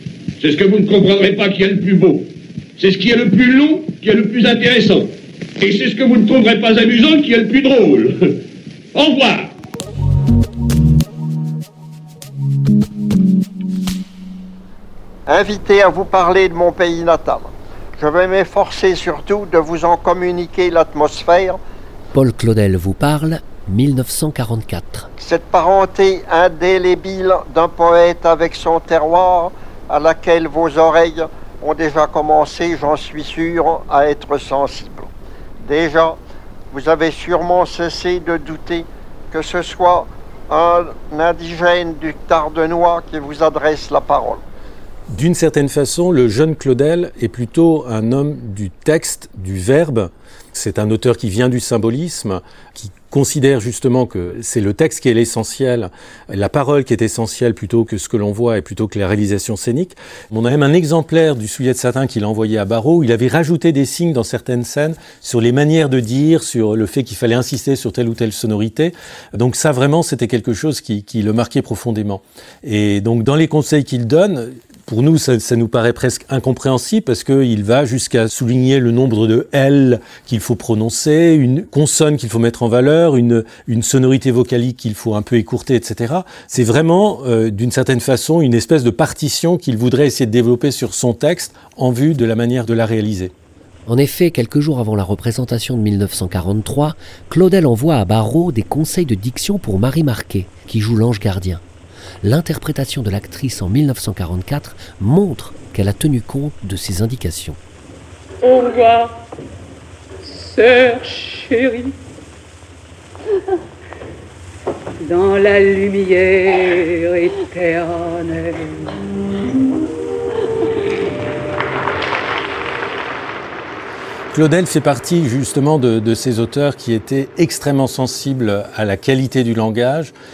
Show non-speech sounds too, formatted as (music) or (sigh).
C'est ce que vous ne comprendrez pas qui est le plus beau. C'est ce qui est le plus long qui est le plus intéressant. Et c'est ce que vous ne trouverez pas amusant qui est le plus drôle. (laughs) Au revoir. Invité à vous parler de mon pays natal. Je vais m'efforcer surtout de vous en communiquer l'atmosphère. Paul Claudel vous parle, 1944. Cette parenté indélébile d'un poète avec son terroir, à laquelle vos oreilles ont déjà commencé, j'en suis sûr, à être sensibles. Déjà, vous avez sûrement cessé de douter que ce soit un indigène du Tardenois qui vous adresse la parole. D'une certaine façon, le jeune Claudel est plutôt un homme du texte, du verbe, C'est un auteur qui vient du symbolisme, qui considère justement que c'est le texte qui est l'essentiel, la parole qui est essentielle plutôt que ce que l'on voit et plutôt que la réalisation scénique. On a même un exemplaire du soulier de satin qu'il a envoyé à Barreau où il avait rajouté des signes dans certaines scènes sur les manières de dire, sur le fait qu'il fallait insister sur telle ou telle sonorité. Donc ça vraiment c'était quelque chose qui, qui le marquait profondément. Et donc dans les conseils qu'il donne, pour nous, ça, nous paraît presque incompréhensible parce qu'il va jusqu'à souligner le nombre de L qu'il faut prononcer, une consonne qu'il faut mettre en valeur, une, une sonorité vocalique qu'il faut un peu écourter, etc. C'est vraiment, euh, d'une certaine façon, une espèce de partition qu'il voudrait essayer de développer sur son texte en vue de la manière de la réaliser. En effet, quelques jours avant la représentation de 1943, Claudel envoie à Barrault des conseils de diction pour Marie Marquet, qui joue l'ange gardien l'interprétation de l'actrice en 1944 montre qu'elle a tenu compte de ces indications. Au revoir, sœur chérie. Dans la lumière éternelle. Claudel fait partie justement de, de, ces auteurs qui étaient extrêmement sensibles à la qualité du langage,